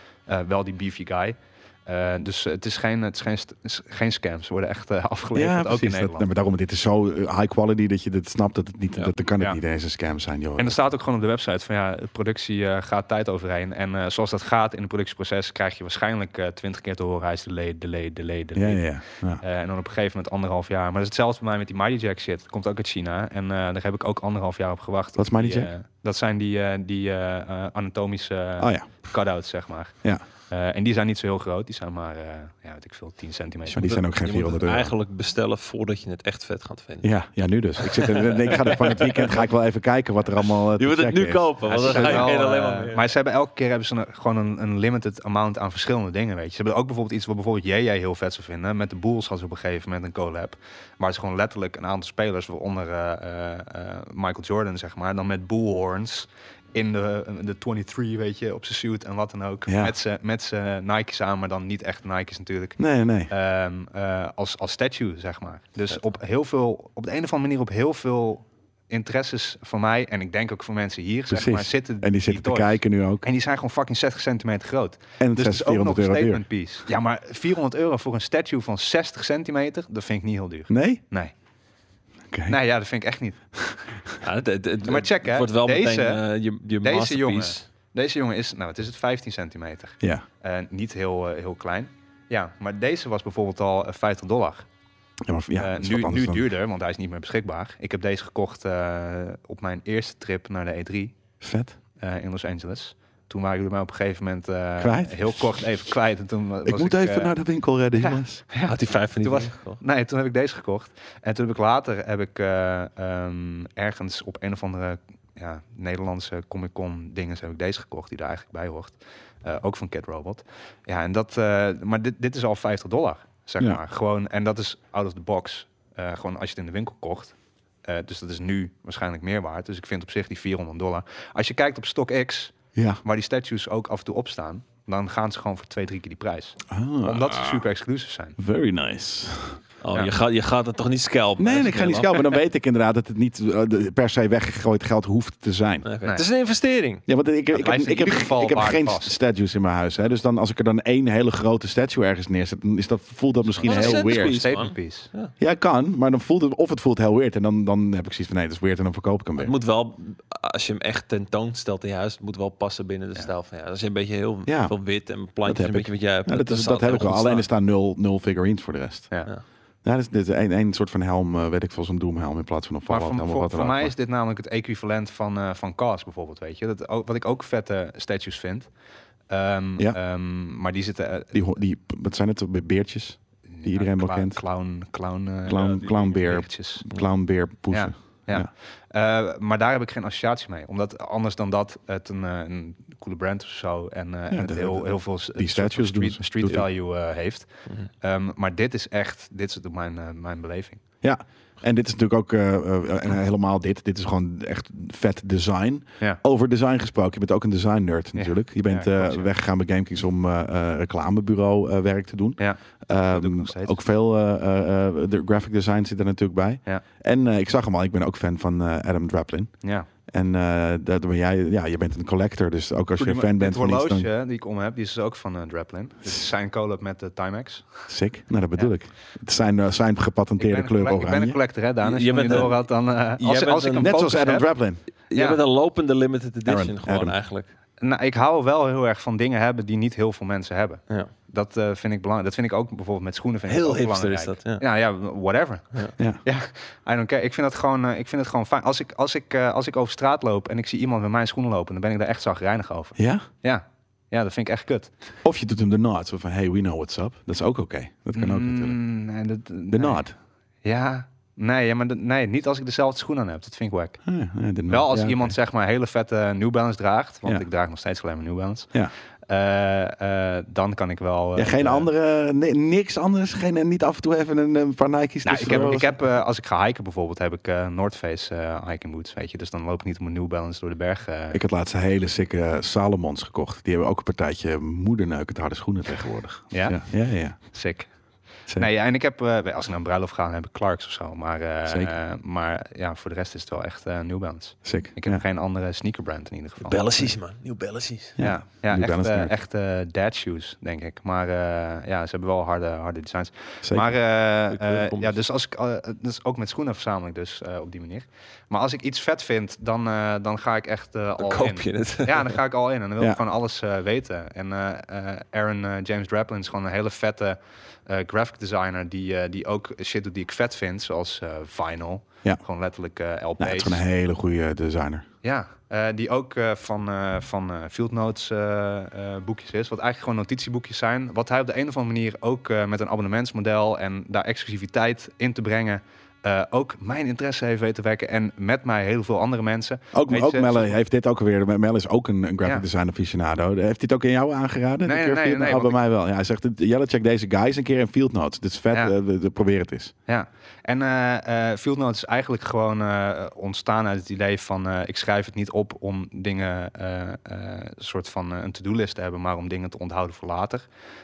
Eh, wel die beefy guy. Eh, dus eh, het is geen, het is geen, st- s- geen scam. Ze worden echt eh, afgeleverd, Ja, ook precies. in Dat- Nederland. nee, maar daarom, dit is zo eh, high quality dat je dit snapt. Dat het niet, Ja. dat, dan kan het Ja. niet eens een scam zijn, joh. En er staat ook gewoon op de website van ja, de productie eh, gaat tijd overheen. En eh, zoals dat gaat in het productieproces, krijg je waarschijnlijk eh, twintig keer te horen: hij is delay, delay, delay, delay. ja, ja, ja. ja. Eh, en dan op een gegeven moment anderhalf jaar. Maar dat is hetzelfde bij mij met die Mighty Jack shit. Dat komt ook uit China. En eh, daar heb ik ook anderhalf jaar op gewacht. Wat is Mighty Die, Jack? eh, dat zijn die, eh, die eh, eh, anatomische eh, Oh ja, cut-outs, zeg maar. Ja. Eh, en die zijn niet zo heel groot. Die zijn maar, eh, ja, weet ik veel, 10 centimeter. maar die zijn ook geen Je moet het 400 euro. eigenlijk bestellen voordat je het echt vet gaat vinden. Ja, ja, nu dus. Ik, zit er, ik denk, ik ga er van het weekend ga ik wel even kijken wat er allemaal eh, te Je moet het checken nu is. kopen, want dan Ja, ga ze je hebben wel, alleen eh, "Nou, maar meer. maar ze hebben elke keer hebben ze een- gewoon een, een limited amount aan verschillende dingen. Weet je. Ze hebben ook bijvoorbeeld iets wat bijvoorbeeld jij heel vet zou vinden. Met de Bulls hadden ze op een gegeven moment een collab. Waar ze gewoon letterlijk een aantal spelers, waaronder eh, eh, eh, Michael Jordan, zeg maar, dan met bullhorns in de, de 23, weet je, op zijn suit en wat dan ook. Ja. Met zijn met z'n Nike's aan, maar dan niet echt Nike's natuurlijk. Nee, nee. Ehm, eh, als, als statue, zeg maar. Dus op heel veel, op de een of andere manier op heel veel interesses van mij en ik denk ook voor mensen hier, zeg Precies. maar, zitten En die zitten te toys. kijken nu ook. En die zijn gewoon fucking 60 centimeter groot. En het Dus dat is is ook nog 400 een euro duur. statement piece. Ja, maar 400 euro voor een statue van 60 centimeter, dat vind ik niet heel duur. Nee? Nee, Oké. nee ja, dat vind ik echt niet. Ja, het- het- het- Maar check, het hè. wordt wel Deze- meteen eh, je, je Deze jongen, masterpiece. deze jongen is, nou, het is het 15 centimeter. Ja. Eh, niet heel, eh, heel klein. Ja, maar deze was bijvoorbeeld al eh, 50 dollar. ja, maar ja, Eh, dat is wat nu anders nu dan- duurder, want hij is niet meer beschikbaar. Ik heb deze gekocht eh, op mijn eerste trip naar de E3 Vet. eh, in Los Angeles. Toen waren jullie mij op een gegeven moment eh, Kwijt? heel kort even kwijt. En toen wa- was Ik moet even eh, naar de winkel redden, ja. jongens. Had hij vijf van die Toen was- dingen gekocht? Nee, toen heb ik deze gekocht. En toen heb ik later heb ik eh, ehm, ergens op een of andere ja, Nederlandse Comic Con dingen heb ik deze gekocht, die daar eigenlijk bij hoort. Eh, ook van Cat Robot. Ja, en dat, eh, maar dit, dit is al 50 dollar, zeg Ja. maar. Gewoon, en dat is out of the box. Eh, gewoon als je het in de winkel kocht. Eh, dus dat is nu waarschijnlijk meer waard. Dus ik vind op zich die 400 dollar. Als je kijkt op StockX, Ja. waar die statues ook af en toe op staan, dan gaan ze gewoon voor twee, drie keer die prijs. Ah, Omdat ze super exclusief zijn. Very nice. Oh, Ja. je, gaat, je gaat het toch niet scalpen? Nee, hè, nee, ik ga niet Nederland? schelpen. Maar dan weet ik inderdaad dat het niet eh, de- per se weggegooid geld hoeft te zijn. Oké. Nee. Het is een investering. Ja, want ik, ik, Dat ik, heb, blijft in ik, heb, ieder geval ik heb waar geen vast. statues in mijn huis. Hè. Dus dan, als ik er dan één hele grote statue ergens neerzet, dan is dat, voelt dat misschien Oh, dat is heel een weird. centerpiece. Statement man. piece. Ja, kan. Maar dan voelt het, of het voelt heel weird. En dan, dan heb ik zoiets van, nee, dat is weird. En dan verkoop ik hem Het weer. moet wel, als je hem echt tentoonstelt in je huis, het moet wel passen binnen de stijl van ja. Als je een beetje heel Ja. veel wit en Dat heb plantjes, een beetje ik. wat jij hebt. Ja, dat, is, zal dat heb heel ik wel. goed Alleen er staan. staan nul, nul figurines voor de rest. Ja. Ja, dat is dit één één soort van helm, eh, weet ik veel, zo'n doemhelm in plaats van een Maar Fallout. voor, helm of voor, wat dan voor ook. mij is dit namelijk het equivalent van, eh van Cars bijvoorbeeld, weet je. Dat, ook- wat ik ook vette statues vind. Ehm, Ja. ehm, maar die zitten... eh, Die, ho- die, wat zijn het? Beertjes? die iedereen wel cla- kent. Clown, clown, eh, Clown- eh, clownbeer. beertjes. Clownbeer, poezen. Ja. Ja. Eh, maar daar heb ik geen associatie mee. Omdat anders dan dat het een, eh, een coole brand is of zo. En, eh, en het de- heel, de- heel veel s- een soort statues van doen street, ze- street doen ze. value eh, heeft. Mhm. Ehm, maar dit is echt, dit is het- mijn, eh, mijn beleving. En dit is natuurlijk ook eh, eh, eh, helemaal dit. Dit is gewoon echt vet design. Ja. Over design gesproken. Je bent ook een design nerd Ja. natuurlijk. Je bent Ja, eh, klopt, ja. weggegaan bij GameKings om eh, eh, reclamebureau eh, werk te doen. Ja. Ehm, Dat doe ik nog steeds. ook veel eh, eh, eh, de graphic design zit er natuurlijk bij. Ja. En eh, ik zag hem al. Ik ben ook fan van eh, Adam Draplin. Ja. En eh dat ben jij, ja, je bent een collector. Dus ook als je fan bent van iets, horloge dan... hè, die ik om heb, die is dus ook van eh Drapland. Dit is zijn collab met de Timex. Sick. Nou, dat bedoel Ja. ik. Het zijn, eh, zijn Ik gepatenteerde ben, een kleur collect- ik ben een oranje. collector, hè, Daan. Als Je je, bent bent een- door had, dan... eh, jij als bent als ik een- een Net focus zoals Adam heb- Draplin. Je Ja. bent een lopende limited edition Aaron, gewoon Adam. eigenlijk. Nou, ik hou wel heel erg van dingen hebben die niet heel veel mensen hebben. Ja. Dat eh, vind ik belangrijk. Dat vind ik ook bijvoorbeeld met schoenen vind ik Heel ook hipster is belangrijk. dat. Ja. Ja, ja, whatever. Ja. Ja, I don't care. Ik vind dat gewoon, eh, ik vind het gewoon fijn. Als ik, als, ik, eh, als ik over straat loop en ik zie iemand met mijn schoenen lopen, dan ben ik daar echt zagrijnig over. ja? Ja. ja, dat vind ik echt kut. Of je doet hem de nod. Zo van, hey, we know what's up. Dat is ook oké. Dat kan ook natuurlijk. Mm, nee, dat, De nee. nod. Ja, nee, ja, maar dat- nee, niet als ik dezelfde schoenen aan heb. Dat vind ik wack. Ah, ja, de nod. Wel als Ja, oké. iemand zeg maar hele vette New Balance draagt, want Ja. ik draag nog steeds alleen maar New Balance. Ja. Eh, eh, dan kan ik wel. eh, Ja, geen eh, andere, ni- niks anders. Geen, en niet af en toe even een, een paar Nike's Nou, ik heb, tussendoor? ik heb eh, als ik ga hiken bijvoorbeeld, heb ik eh North Face eh, hiking boots, weet je. Dus dan loop ik niet op mijn New Balance door de berg. eh. Ik had laatst een hele sikke Salomons gekocht. Die hebben ook een partijtje moederneukend harde schoenen tegenwoordig. Ja? Ja, ja. ja. sick. Zeker. Nee, ja, en ik heb, eh, als ik naar een bruiloft ga, dan heb ik Clarks of zo. Maar, eh, Zeker. eh, maar ja, voor de rest is het wel echt eh New Balance. Sick. Ik heb ja. geen andere sneakerbrand in ieder geval. Bellasies, man. Nieuw Bellasies. Ja, Ja, ja, New echt, Balance eh, merk. echt eh, dad shoes, denk ik. Maar eh, ja, ze hebben wel harde, harde designs. Zeker. Maar eh, Goeie kleur eh, komt. ja, dus als ik, eh, dus ook met schoenen verzamel ik dus eh, op die manier. Maar als ik iets vet vind, dan, eh, dan ga ik echt eh Dan al koop in. je het. Ja, dan ga ik al in en dan wil Ja. ik gewoon alles eh, weten. En eh, eh, Aaron eh, James Draplin is gewoon een hele vette eh, graphic designer die, eh, die ook shit doet die ik vet vind, zoals eh, vinyl. Ja. Gewoon letterlijk eh LP's. Nou, het is gewoon een hele goede designer. Ja, eh, die ook eh, van, eh, van eh, Field Notes eh, eh, boekjes is. Wat eigenlijk gewoon notitieboekjes zijn. Wat hij op de een of andere manier ook eh, met een abonnementsmodel en daar exclusiviteit in te brengen. eh, ook mijn interesse heeft weten wekken. En met mij heel veel andere mensen. Ook, Weet ook je, Melle zo- heeft dit ook weer. Melle is ook een, een graphic Ja. design aficionado. Heeft dit ook in jou aangeraden? Nee, Een keer nee, via- nee, oh, bij want mij wel. Ja, hij zegt, Jelle, check deze guys een keer in Field Notes. Dit is vet, Ja. eh, de- de- probeer het eens. Ja, en eh eh Field Notes is eigenlijk gewoon eh, ontstaan uit het idee van... eh, ik schrijf het niet op om dingen, eh, eh, een soort van eh, een to-do-list te hebben... maar om dingen te onthouden voor later.